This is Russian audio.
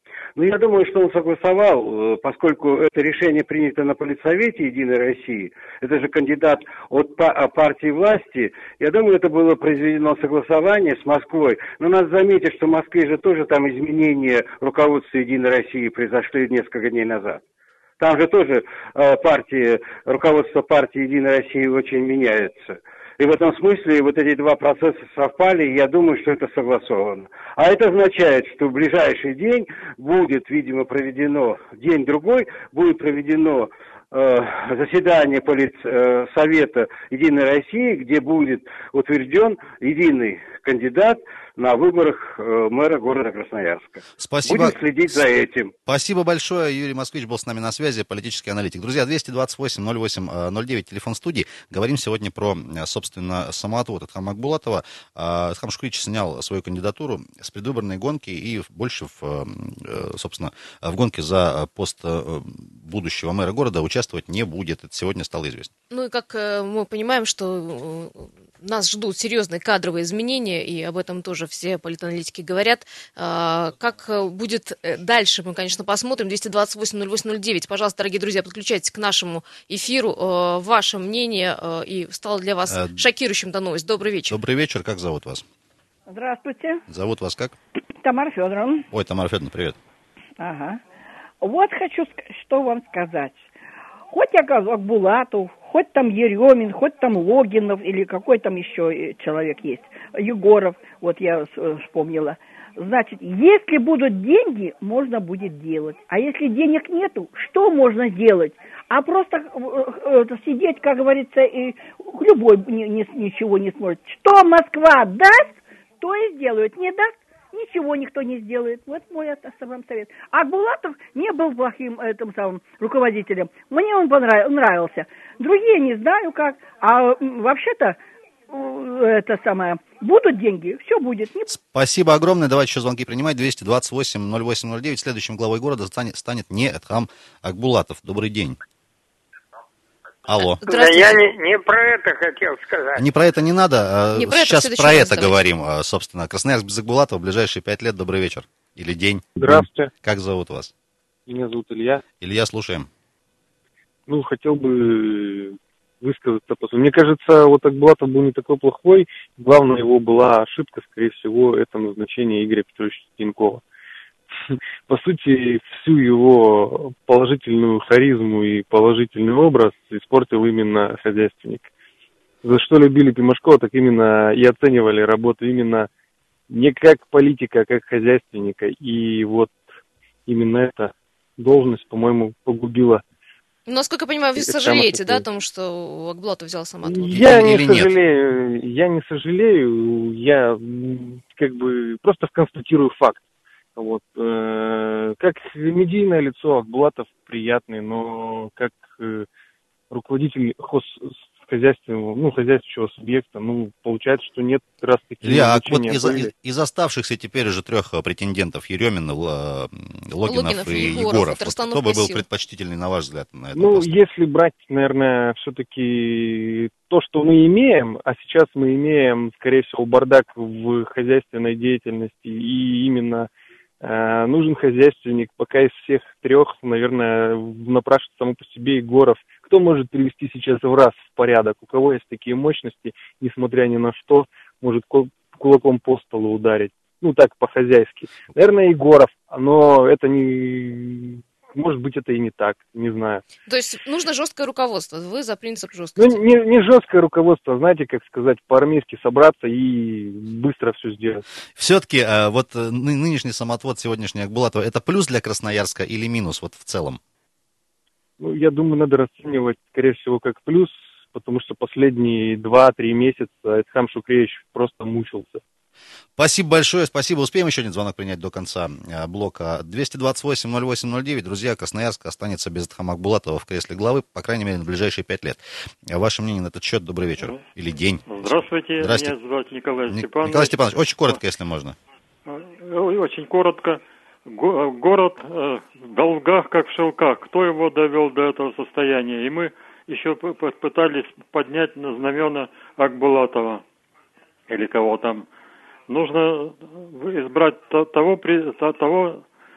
Ну, я думаю, что он согласовал, э, поскольку это решение принято на политсовете Единой России, это же кандидат от а, партии власти, я думаю, это было произведено согласование с Москвой. Но надо заметить, что в Москве же тоже там изменения руководства Единой России произошли несколько дней назад. Там же тоже э, партии, руководство партии Единой России очень меняется. И в этом смысле вот эти два процесса совпали, и я думаю, что это согласовано. А это означает, что в ближайший день будет, видимо, проведено, день-другой, будет проведено э, заседание полит, э, Единой России, где будет утвержден единый кандидат на выборах э, мэра города Красноярска. Спасибо. Будем следить за этим. Спасибо большое. Юрий Москвич был с нами на связи, политический аналитик. Друзья, 228-08-09, телефон студии. Говорим сегодня про, э, собственно, самоотвод от Хамакбулатова. Хам Шукрич снял свою кандидатуру с предвыборной гонки и больше, в, э, собственно, в гонке за пост будущего мэра города участвовать не будет. Это сегодня стало известно. Ну и как мы понимаем, что нас ждут серьезные кадровые изменения, и об этом тоже все политаналитики говорят. А, как будет э, дальше, мы, конечно, посмотрим. 228-08-09. Пожалуйста, дорогие друзья, подключайтесь к нашему эфиру. А, ваше мнение и стало для вас э, шокирующим до новость. Добрый вечер. Добрый вечер. Как зовут вас? Здравствуйте. Зовут вас как? Тамара Федоровна. Ой, Тамара Федоровна, привет. Ага. Вот хочу что вам сказать. Хоть я Булатов, хоть там Еремин, хоть там Логинов или какой там еще э, человек есть, Егоров, вот я э, вспомнила. Значит, если будут деньги, можно будет делать. А если денег нету, что можно делать? А просто э, сидеть, как говорится, и любой ни, ни, ничего не сможет. Что Москва даст, то и сделают. Не даст, ничего никто не сделает. Вот мой вам совет. А Булатов не был плохим этим самым руководителем. Мне он понравился. Другие не знаю как. А вообще-то э, это самое, будут деньги, все будет. Не... Спасибо огромное. Давайте еще звонки принимать. 228-08-09. Следующим главой города станет, станет не Эдхам Акбулатов. Добрый день. Алло. Да я не, не про это хотел сказать. Не про это не надо. А не про Сейчас это, про это говорим, а, собственно. Красноярск без Акбулатова в ближайшие пять лет. Добрый вечер. Или день. Здравствуйте. Как зовут вас? Меня зовут Илья. Илья, слушаем. Ну, хотел бы высказаться. Мне кажется, вот Акбулатов был не такой плохой. Главное его была ошибка, скорее всего, это назначение Игоря Петровича Тинькова. по сути, всю его положительную харизму и положительный образ испортил именно хозяйственник. За что любили Пимашкова, так именно и оценивали работу именно не как политика, а как хозяйственника. И вот именно эта должность, по-моему, погубила ну, насколько я понимаю, вы сожалеете, да, о том, что Акблатов взял сам отвод? Я не сожалею, нет? я не сожалею, я как бы просто констатирую факт. Вот. Э, как медийное лицо Акбулатов приятный, но как э, руководитель хоз хозяйственного, ну, хозяйствующего субъекта, ну, получается, что нет раз таки... Илья, а вот из, из, из оставшихся теперь уже трех э, претендентов, Еремин, Логинов, Логинов и Егоров, Егоров вот кто бы был предпочтительный, на ваш взгляд, на этом Ну, посту? если брать, наверное, все-таки то, что мы имеем, а сейчас мы имеем, скорее всего, бардак в хозяйственной деятельности и именно Э, нужен хозяйственник. Пока из всех трех, наверное, напрашивается само по себе Егоров. Кто может привести сейчас в раз в порядок? У кого есть такие мощности, несмотря ни на что, может кулаком по столу ударить? Ну, так, по-хозяйски. Наверное, Егоров. Но это не может быть, это и не так, не знаю. То есть нужно жесткое руководство. Вы за принцип жесткости. Ну, не, не жесткое руководство, знаете, как сказать, по-армейски собраться и быстро все сделать. Все-таки э, вот э, нынешний самоотвод сегодняшний Акбулатова, это плюс для Красноярска или минус вот в целом? Ну, я думаю, надо расценивать, скорее всего, как плюс, потому что последние 2-3 месяца Эдхам Шукреевич просто мучился. Спасибо большое, спасибо. Успеем еще один звонок принять до конца э, блока. 228-08-09. Друзья, Красноярск останется без Эдхама Акбулатова в кресле главы, по крайней мере, на ближайшие пять лет. Ваше мнение на этот счет? Добрый вечер. Или день. Здравствуйте, Здравствуйте. меня зовут Николай Степанович. Николай Степанович, очень коротко, если можно. Э, очень коротко. Город э, в долгах, как в шелках. Кто его довел до этого состояния? И мы еще пытались поднять на знамена Акбулатова или кого там нужно избрать того, того